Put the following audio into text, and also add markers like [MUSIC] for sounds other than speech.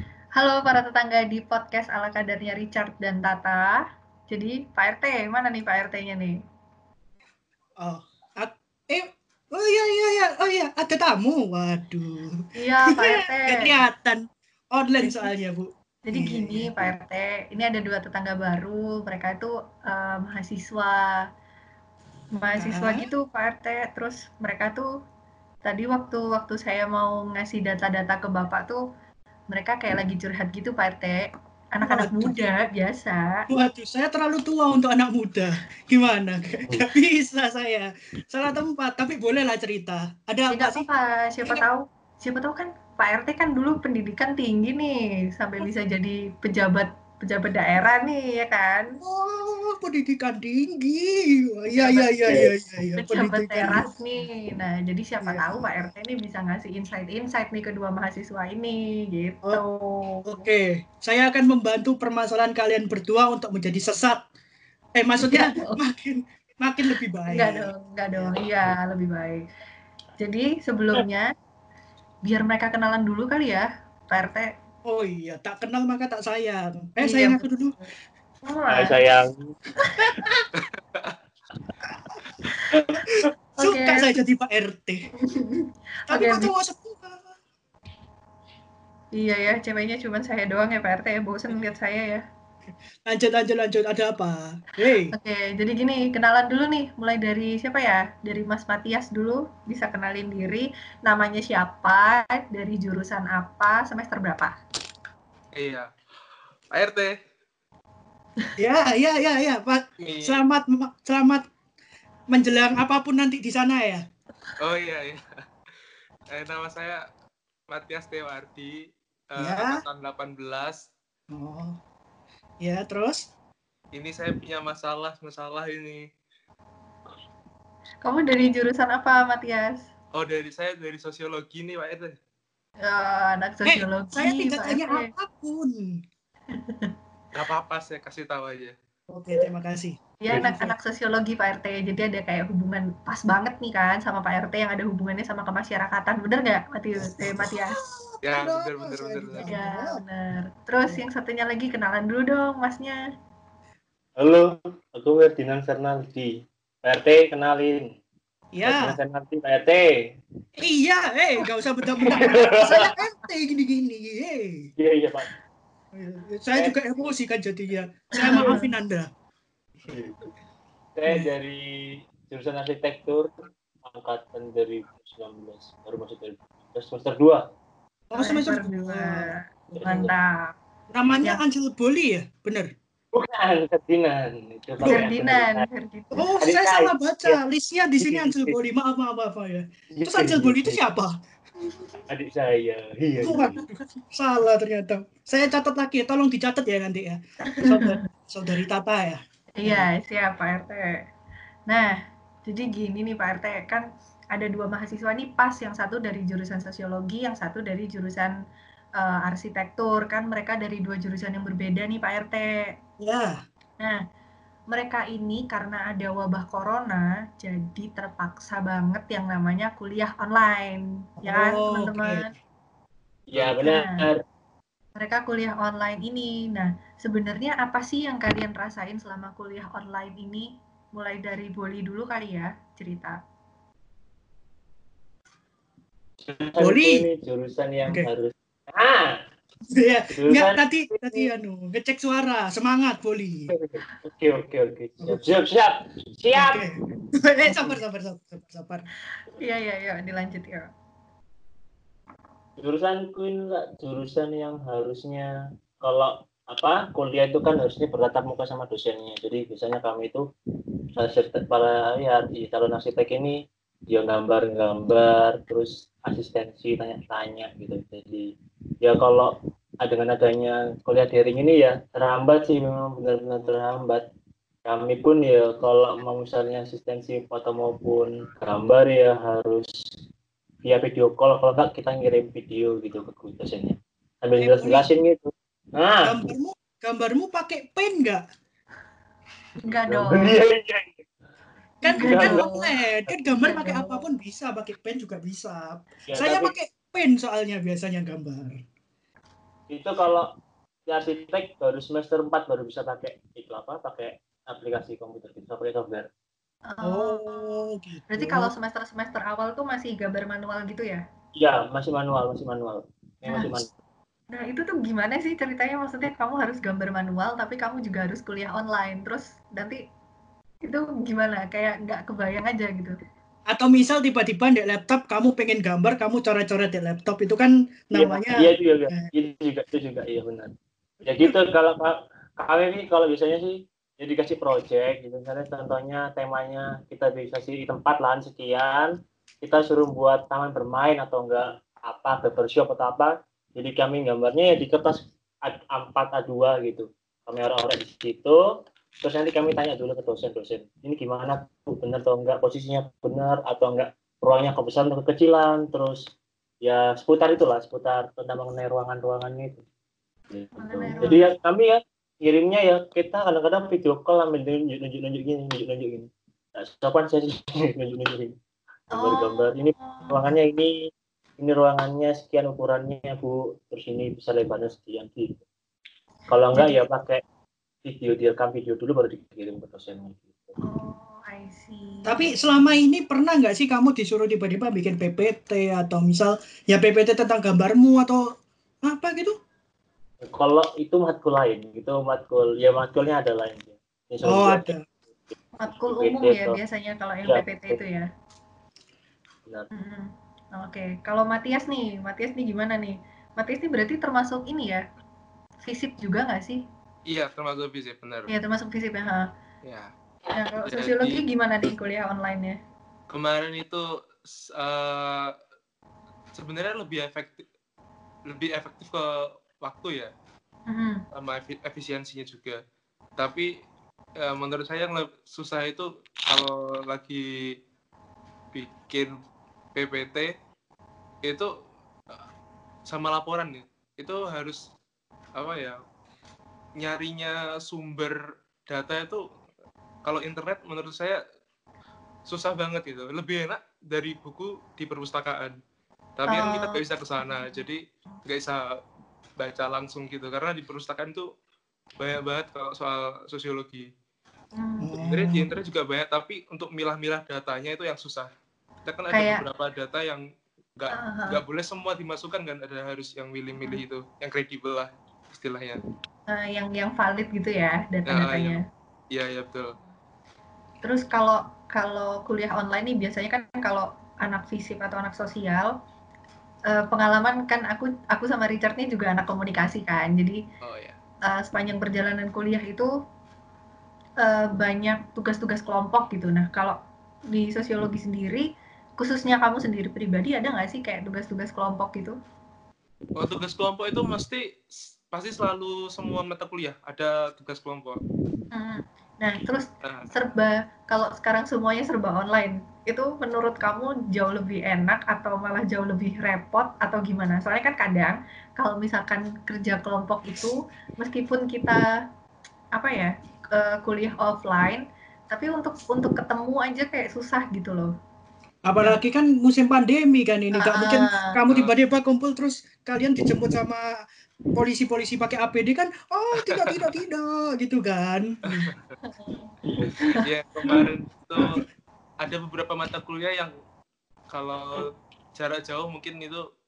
Halo para tetangga di podcast ala kadarnya Richard dan Tata. Jadi Pak RT, mana nih Pak RT-nya nih? Oh, at- eh, oh iya, iya, iya, oh iya, ada tamu. Waduh. Iya Pak [LAUGHS] RT. Kelihatan. Online soalnya, Bu. Jadi gini Pak RT, ini ada dua tetangga baru. Mereka itu eh, mahasiswa. Mahasiswa Ah. gitu Pak RT. Terus mereka tuh tadi waktu waktu saya mau ngasih data-data ke Bapak tuh mereka kayak lagi curhat gitu Pak RT. Anak-anak muda biasa. Waduh, saya terlalu tua untuk anak muda. Gimana? [LAUGHS] Gak bisa saya. Salah tempat, tapi bolehlah cerita. Ada apa Tidak sih? apa, siapa Ini- tahu, siapa tahu kan Pak RT kan dulu pendidikan tinggi nih, sampai bisa jadi pejabat pejabat daerah nih ya kan, Oh, pendidikan tinggi. Oh, Iya, iya, iya, iya, iya, iya. pejabat Pendidikan teras nih. Nah, jadi siapa Iya. tahu Pak RT ini bisa ngasih insight-insight nih kedua mahasiswa ini gitu. Oke, saya akan membantu permasalahan kalian berdua untuk menjadi sesat. Eh, maksudnya dong. makin makin lebih baik. Enggak dong, enggak dong. Iya, lebih baik. Jadi sebelumnya biar mereka kenalan dulu kali ya, Pak RT. Oh iya, tak kenal maka tak sayang. Eh, Iya, sayang aku dulu. Hai sayang. [LAUGHS] Suka Oke. saya jadi Pak RT. Tapi bi- cowok semua? Iya ya, ceweknya cuma saya doang ya Pak RT ya, bosen lihat saya ya. Lanjut, lanjut, lanjut. Ada apa? Hei, Oke, jadi gini, kenalan dulu nih. Mulai dari siapa ya? Dari Mas Matias dulu, bisa kenalin diri. Namanya siapa, dari jurusan apa, semester berapa? Iya. Pak RT. ya, ya, ya, ya, Pak. Nih. Selamat, selamat menjelang apa pun nanti di sana ya. Oh iya iya. Eh, nama saya Matias Tewardi. eh, Ya. Angkatan 18. Oh, ya, terus? Ini saya punya masalah masalah ini. Kamu dari jurusan apa, Matias? Oh dari saya dari sosiologi nih Pak RT. Ya, anak sosiologi, Saya tidak tanya apa pun. [LAUGHS] Gak apa-apa saya kasih tahu aja. Oke, terima kasih. Ya, anak-anak sosiologi Pak RT. Jadi ada kayak hubungan pas banget nih kan sama Pak RT yang ada hubungannya sama kemasyarakatan. Bener nggak, Matius? Eh, Matias? Ya, bener, bener, bener, bener. Ya, bener. Terus yang satunya lagi kenalan dulu dong, Masnya. Halo, aku Ferdinand Fernaldi. Pak RT, kenalin. Ya, Ferdinand Fernaldi, Pak RT. iya, eh, gak usah bentak-bentak. [LAUGHS] Saya MT gini-gini, eh. Iya, iya, Pak. Saya juga emosi kan jadinya. Saya maafin Anda. Saya dari jurusan arsitektur angkatan 2019. Baru masuk dari semester 2. Oh, semester dua. Mantap. Namanya Ya. Angel Boli ya? Bener. Bukan, Ferdinand. Ferdinand, Ferdinand. Oh, Adik saya salah baca. Listnya di sini Angel Boli. Maaf, maaf, maaf ya. Terus Angel Boli itu siapa? Adik saya. Iya. iya. Waduh, salah ternyata. Saya catat lagi, tolong dicatat ya nanti ya. Saudari, saudari Tata ya. Iya, siap Pak RT. Nah, jadi gini nih Pak RT, kan ada dua mahasiswa nih pas, yang satu dari jurusan sosiologi, yang satu dari jurusan eh, arsitektur. Kan mereka dari dua jurusan yang berbeda nih Pak RT. Ya, Nah, mereka ini karena ada wabah corona, jadi terpaksa banget yang namanya kuliah online. Ya kan, Oh, teman-teman? Ya, benar. mereka kuliah online ini. Nah, sebenarnya apa sih yang kalian rasain selama kuliah online ini? Mulai dari Boli dulu kali ya, cerita. Jurusan. Ini jurusan yang Oke. harus Ah, ya. Enggak, jurusan tadi, tadi anu, ngecek suara. Semangat, Boli. Oke, oke, oke. Siap, siap, siap. Siap. Oke. [LAUGHS] Eh, sabar, sabar, sabar, sabar. Iya, iya, iya, dilanjut ya. jurusanku ini lah jurusan yang harusnya kalau apa kuliah itu kan harusnya bertatap muka sama dosennya jadi biasanya kami itu para ya di calon arsitek ini ya gambar-gambar terus asistensi tanya-tanya gitu. Jadi ya kalau dengan adanya kuliah daring ini ya terhambat sih memang benar-benar terhambat. Kami pun ya kalau mau misalnya asistensi foto maupun gambar ya harus via video call. Kalau enggak kita ngirim video gitu ke guru dosennya. Sambil Eh, jelas jelasin gitu. Nah Gambarmu, gambarmu pakai pen nggak? Enggak dong. iya iya Kan Enggak kan dong. online, kan gambar pakai apa pun bisa, pakai pen juga bisa. Ya, Saya tapi- pakai pain soalnya biasanya gambar. Itu kalau di arsitek baru semester 4 baru bisa pakai itu apa? Pakai aplikasi komputer gitu, pakai software. Oh. Oh, gitu. Berarti kalau semester-semester awal tuh masih gambar manual gitu ya? Iya, masih manual, masih manual. Ini masih manual. Nah, itu tuh gimana sih ceritanya? Maksudnya kamu harus gambar manual, tapi kamu juga harus kuliah online. Terus nanti itu gimana? Kayak nggak kebayang aja gitu. Atau misal tiba-tiba di laptop kamu pengen gambar, kamu coret-coret di laptop itu kan namanya Iya juga, itu juga, itu juga, iya benar. Ya gitu kalau ka- kami ini kalau biasanya sih ya dikasih project gitu misalnya contohnya temanya kita bisa sih tempat lahan sekian kita suruh buat taman bermain atau enggak apa barbershop atau apa jadi kami gambarnya ya di kertas A- A4 A2 gitu kami orang-orang di situ terus nanti kami tanya dulu ke dosen-dosen ini gimana Bu? Benar atau enggak? Posisinya benar atau enggak? Ruangnya kebesaran atau kekecilan? Terus ya seputar itulah seputar tentang mengenai ruangan-ruangannya itu. Gitu. Jadi ya kami ya ngirimnya ya kita kadang-kadang video call ambil nunjuk nunjuk nunjuk gini nunjuk nunjuk gini. Nah, sopan saya sih [LAUGHS] nunjuk nunjuk gini gambar-gambar ini ruangannya ini ini ruangannya sekian ukurannya bu. Terus ini bisa lebarnya sekian gitu. Kalau enggak ya pakai video direkam video dulu baru dikirim ke dosennya gitu. Oh, I see. Tapi selama ini pernah nggak sih kamu disuruh tiba-tiba bikin PPT atau misal ya PPT tentang gambarmu atau apa gitu? kalau itu matkul lain gitu matkul ya matkulnya ada lain ya. Oh ada. Matkul PPT umum ya atau- biasanya kalau yang Ya, PPT itu ya. benar. Oke, kalau Matias nih, Matias nih gimana nih? Matias nih berarti termasuk ini ya, fisip juga nggak sih? Iya, termasuk fisik benar. Iya termasuk fisip ya. ha. Ya. Nah, kalau Jadi- sosiologi gimana nih kuliah online-nya? Kemarin itu eh, sebenarnya lebih efektif lebih efektif ke waktu ya Mhm. sama efi- efisiensinya juga. Tapi eh, menurut saya yang susah itu kalau lagi bikin PPT itu eh, sama laporan nih. Itu harus apa ya? Nyarinya sumber data itu kalau internet menurut saya susah banget gitu. Lebih enak dari buku di perpustakaan. Tapi kan kita Oh. nggak bisa ke sana, jadi nggak bisa baca langsung gitu. Karena di perpustakaan tuh banyak banget kalau soal sosiologi. Hmm. Sebenarnya di internet juga banyak, tapi untuk milah-milah datanya itu yang susah. Kita kan ada Kayak- beberapa data yang nggak nggak boleh semua dimasukkan kan, ada harus yang milih-milih itu, yang kredibel lah istilahnya. Eh, yang yang valid gitu ya data-datanya. Iya, iya betul. Terus kalau kalau kuliah online nih biasanya kan kalau anak fisip atau anak sosial eh, pengalaman kan aku aku sama Richard nih juga anak komunikasi kan. Jadi Oh ya. eh, sepanjang perjalanan kuliah itu eh, banyak tugas-tugas kelompok gitu. Nah, kalau di sosiologi sendiri, khususnya kamu sendiri pribadi, ada nggak sih kayak tugas-tugas kelompok gitu? Kalau tugas kelompok itu mesti pasti selalu semua mata kuliah ada tugas kelompok. Hmm. Nah, terus Nah, serba kalau sekarang semuanya serba online, itu menurut kamu jauh lebih enak atau malah jauh lebih repot atau gimana? Soalnya kan kadang kalau misalkan kerja kelompok itu meskipun kita apa ya eh, kuliah offline, tapi untuk untuk ketemu aja kayak susah gitu loh. Apalagi kan musim pandemi kan ini, nggak mungkin Ah, kamu tiba-tiba kumpul terus kalian dijemput sama polisi-polisi pakai APD kan? Oh tidak tidak tidak gitu kan? ya kemarin itu ada beberapa mata kuliah yang kalau jarak jauh mungkin itu